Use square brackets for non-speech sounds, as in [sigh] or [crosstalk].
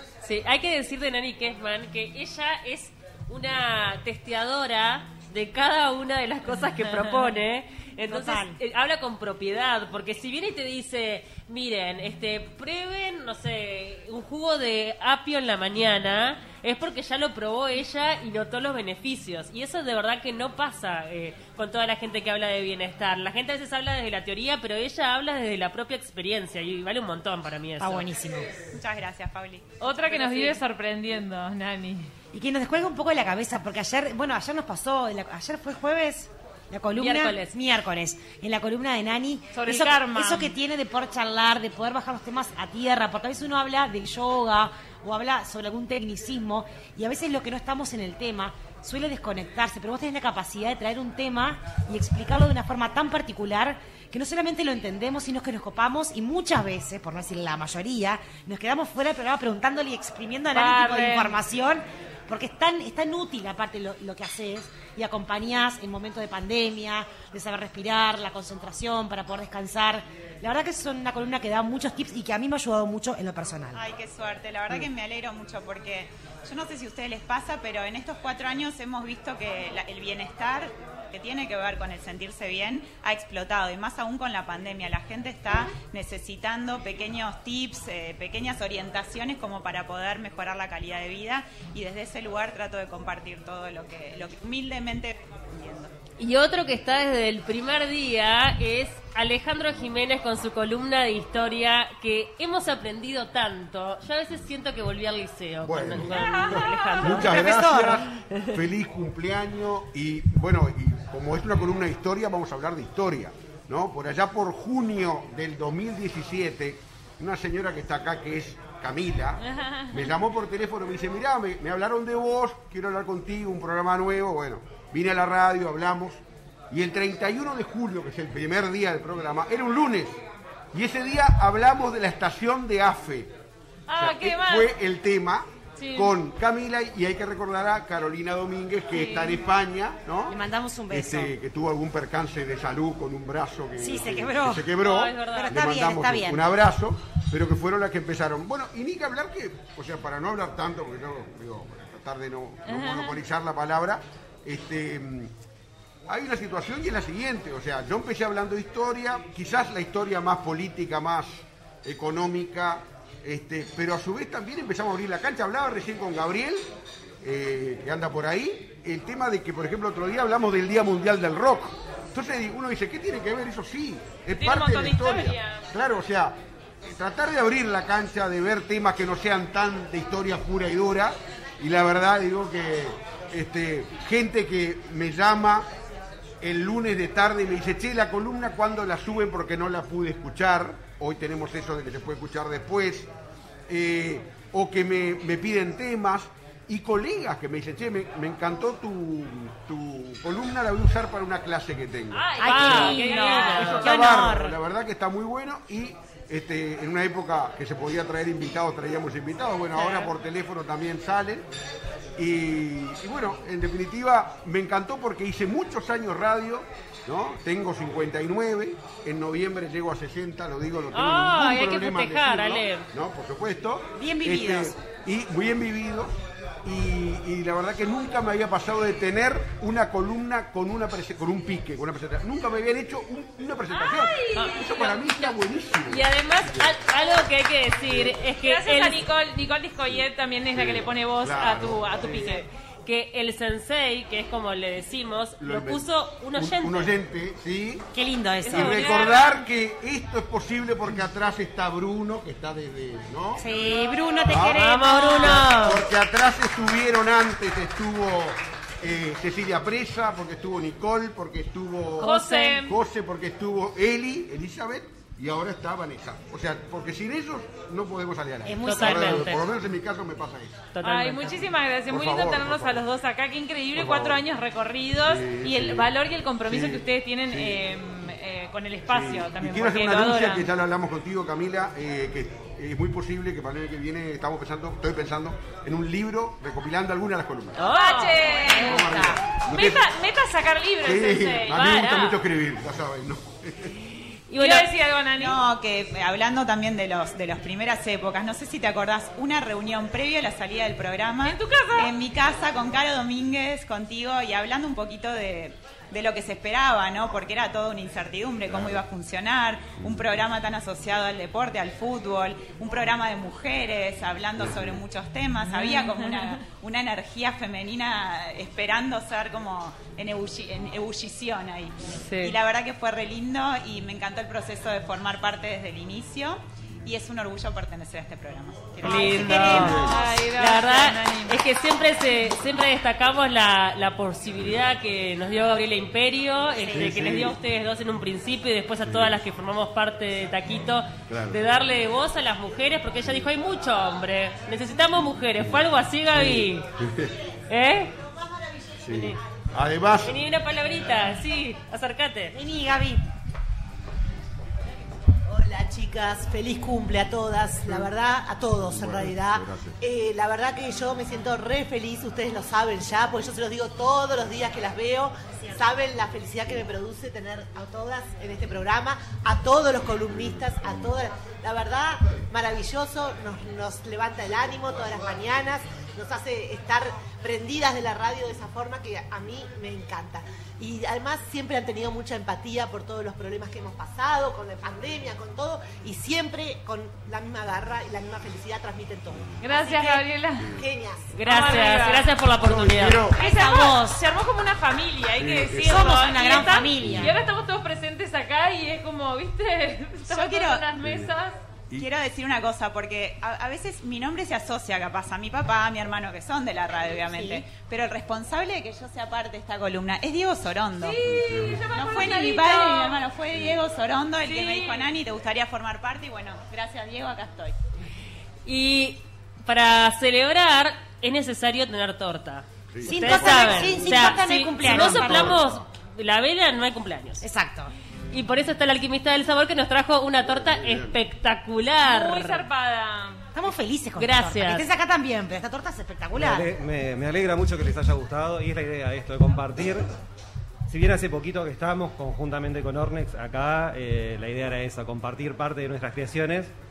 Sí, hay que decir de Nani Kesman que ella es una testeadora de cada una de las cosas que propone. [laughs] Entonces, eh, habla con propiedad, porque si viene y te dice, miren, este, prueben, no sé, un jugo de apio en la mañana, es porque ya lo probó ella y notó los beneficios. Y eso de verdad que no pasa eh, con toda la gente que habla de bienestar. La gente a veces habla desde la teoría, pero ella habla desde la propia experiencia y vale un montón para mí eso. Está buenísimo. Muchas gracias, Pauli. Otra que nos Sí. vive sorprendiendo, Nani. Y que nos descuelga un poco de la cabeza, porque ayer, bueno, ayer nos pasó, la- ayer fue jueves, la columna. Miércoles. Miércoles, en la columna de Nani. Sobre el eso, karma. Eso que tiene de poder charlar, de poder bajar los temas a tierra, porque a veces uno habla del yoga o habla sobre algún tecnicismo, y a veces lo que no estamos en el tema suele desconectarse, pero vos tenés la capacidad de traer un tema y explicarlo de una forma tan particular que no solamente lo entendemos, sino que nos copamos y muchas veces, por no decir la mayoría, nos quedamos fuera del programa preguntándole y exprimiendo analítico de información porque es tan, es tan útil aparte lo, lo que haces y acompañás en momentos de pandemia, de saber respirar, la concentración para poder descansar. La verdad que es una columna que da muchos tips y que a mí me ha ayudado mucho en lo personal. Ay, qué suerte. La verdad que me alegro mucho porque yo no sé si a ustedes les pasa, pero en estos cuatro años hemos visto que la- el bienestar que tiene que ver con el sentirse bien ha explotado y más aún con la pandemia. La gente está necesitando pequeños tips, eh, pequeñas orientaciones como para poder mejorar la calidad de vida y desde ese lugar trato de compartir todo lo que, lo que humildemente. Y otro que está desde el primer día es Alejandro Jiménez con su columna de historia que hemos aprendido tanto. Yo a veces siento que volví al liceo Bueno. con, Alejandro. Muchas gracias, feliz cumpleaños y bueno, y como es una columna de historia, vamos a hablar de historia, ¿no? Por allá por junio del 2017, una señora que está acá que es Camila, me llamó por teléfono, me dice, mirá, me, me hablaron de vos, quiero hablar contigo, un programa nuevo, bueno, vine a la radio, hablamos, y el 31 de julio, que es el primer día del programa, era un lunes, y ese día hablamos de la estación de AFE. Ah, O sea, qué mal. Fue el tema Sí. con Camila y hay que recordar a Carolina Domínguez que Sí. está en España, ¿no? Le mandamos un beso. Este, que tuvo algún percance de salud con un brazo que, Sí, se que- quebró. que se quebró. No, es verdad. Pero Le está bien, mandamos está un- bien. un abrazo, pero que fueron las que empezaron. Bueno, y ni que hablar que, o sea, para no hablar tanto, porque no, digo, para tratar de no, no monopolizar la palabra, este, mm, hay una situación y es la siguiente, o sea, yo empecé hablando de historia, quizás la historia más política, más económica, este, pero a su vez también empezamos a abrir la cancha. Hablaba recién con Gabriel, eh, que anda por ahí, el tema de que, por ejemplo, otro día hablamos del Día Mundial del Rock. Entonces uno dice, ¿qué tiene que ver? Eso sí, es Tiene parte de la historia. historia. Claro, o sea, tratar de abrir la cancha, de ver temas que no sean tan de historia pura y dura. Y la verdad digo que este, gente que me llama el lunes de tarde y me dice, che, la columna cuando la suben porque no la pude escuchar. Hoy tenemos eso de que se puede escuchar después. Eh, o que me, me piden temas. Y colegas que me dicen, che, me, me encantó tu, tu columna, la voy a usar para una clase que tengo. Ay, qué qué lindo. Eso Qué está honor. bárbaro, la verdad que está muy bueno y este, en una época que se podía traer invitados, traíamos invitados, bueno, ahora por teléfono también salen. Y, y bueno, en definitiva me encantó porque hice muchos años radio, ¿no? Tengo 59, en noviembre llego a 60, lo digo, no tengo Ah, ningún hay que problema festejar, decirlo, Ale. ¿no? Por supuesto. Bien vividos. Este, y muy bien vividos. Y, y la verdad que nunca me había pasado de tener una columna con una con un pique, con una presentación. Nunca me habían hecho un- una presentación. Ay. Eso para mí está buenísimo. Y además, al- algo que hay que decir es que Gracias el, a Nicole, Nicole Discoyet también es la que le pone voz a tu a tu pique. Que el sensei, que es como le decimos, lo, puso un oyente. Un, oyente, sí. Qué lindo eso. Y recordar que esto es posible porque atrás está Bruno, que está desde, ¿no? Sí, Bruno, te Ah, queremos. Vamos, Bruno. Porque atrás estuvieron antes, estuvo eh, Cecilia Presa, porque estuvo Nicole, porque estuvo José. José, porque estuvo Eli, Elizabeth, y ahora está Vanessa. O sea, porque sin ellos no podemos salir al aire. Es muy Totalmente. Ahora, Por lo menos en mi caso me pasa eso. Ay, Totalmente. muchísimas gracias. Por Muy lindo tenerlos a los dos acá. Qué increíble. Por Cuatro favor. años recorridos Sí, y el sí. valor y el compromiso Sí, que ustedes tienen sí. eh, eh, con el espacio Sí. también. Y quiero hacer una adoran. que ya lo hablamos contigo, Camila, eh, que es muy posible que para el año que viene estamos pensando, estoy pensando en un libro recopilando algunas de las columnas. Te- Meta, meta a sacar libros, Sí, Sensei. a mí me gusta mucho escribir, ya saben, ¿no? [laughs] Y bueno, decir algo, Nani. No, que eh, hablando también de los de las primeras épocas, no sé si te acordás, una reunión previa a la salida del programa. ¿En tu casa? En mi casa con Caro Domínguez, contigo, y hablando un poquito de, de lo que se esperaba, ¿no? Porque era toda una incertidumbre, cómo iba a funcionar, un programa tan asociado al deporte, al fútbol, un programa de mujeres, hablando sobre muchos temas. Había como una, una energía femenina esperando ser como en, ebulli- en ebullición ahí. Sí. Y la verdad que fue re lindo y me encantó el proceso de formar parte desde el inicio y es un orgullo pertenecer a este programa. Lindo. Ay, La verdad es que siempre se, siempre destacamos la, la posibilidad que nos dio Gabriela Imperio, este, que sí. les dio a ustedes dos en un principio y después a todas las que formamos parte de Taquito, Claro. de darle voz a las mujeres, porque ella dijo, hay mucho hombre, necesitamos mujeres. ¿Fue algo así, Gaby? [laughs] ¿Eh? Sí. Además, Vení una palabrita, sí, acércate. Vení, Gaby. Hola chicas, feliz cumple a todas, la verdad, a todos en Bueno, realidad. Eh, la verdad que yo me siento re feliz, ustedes lo saben ya, porque yo se los digo todos los días que las veo, saben la felicidad que me produce tener a todas en este programa, a todos los columnistas, a todas, la verdad, maravilloso, nos, nos levanta el ánimo todas las mañanas nos hace estar prendidas de la radio de esa forma que a mí me encanta. Y además siempre han tenido mucha empatía por todos los problemas que hemos pasado, con la pandemia, con todo, y siempre con la misma garra y la misma felicidad transmiten todo. Gracias, que, Gabriela. Genias. Gracias, gracias por la oportunidad. Se armó, se armó como una familia, hay que decirlo. Somos una Y gran familia. Y ahora estamos todos presentes acá y es como, ¿viste? Estamos Yo quiero, todos en las mesas. Quiero decir una cosa, porque a, a veces mi nombre se asocia capaz a mi papá, a mi hermano, que son de la radio, obviamente. Sí. Pero el responsable de que yo sea parte de esta columna es Diego Sorondo. Sí, yo me no fue ni mi padre ni mi hermano, fue Diego Sorondo el que me dijo, Nani, ¿te gustaría formar parte? Y bueno, gracias Diego, acá estoy. Y para celebrar es necesario tener torta. Sin torta saben. sin- sin O sea, torta no hay si- cumpleaños. Si no soplamos la vela, no hay cumpleaños. Exacto. Y por eso está el alquimista del sabor que nos trajo una torta espectacular. Muy zarpada. Estamos felices con Gracias. esta torta. Que estés acá también, pero esta torta es Me, espectacular. ale- me- me alegra mucho que les haya gustado y es la idea esto de compartir. Si bien hace poquito que estamos conjuntamente con Ornex acá, eh, la idea era esa, compartir parte de nuestras creaciones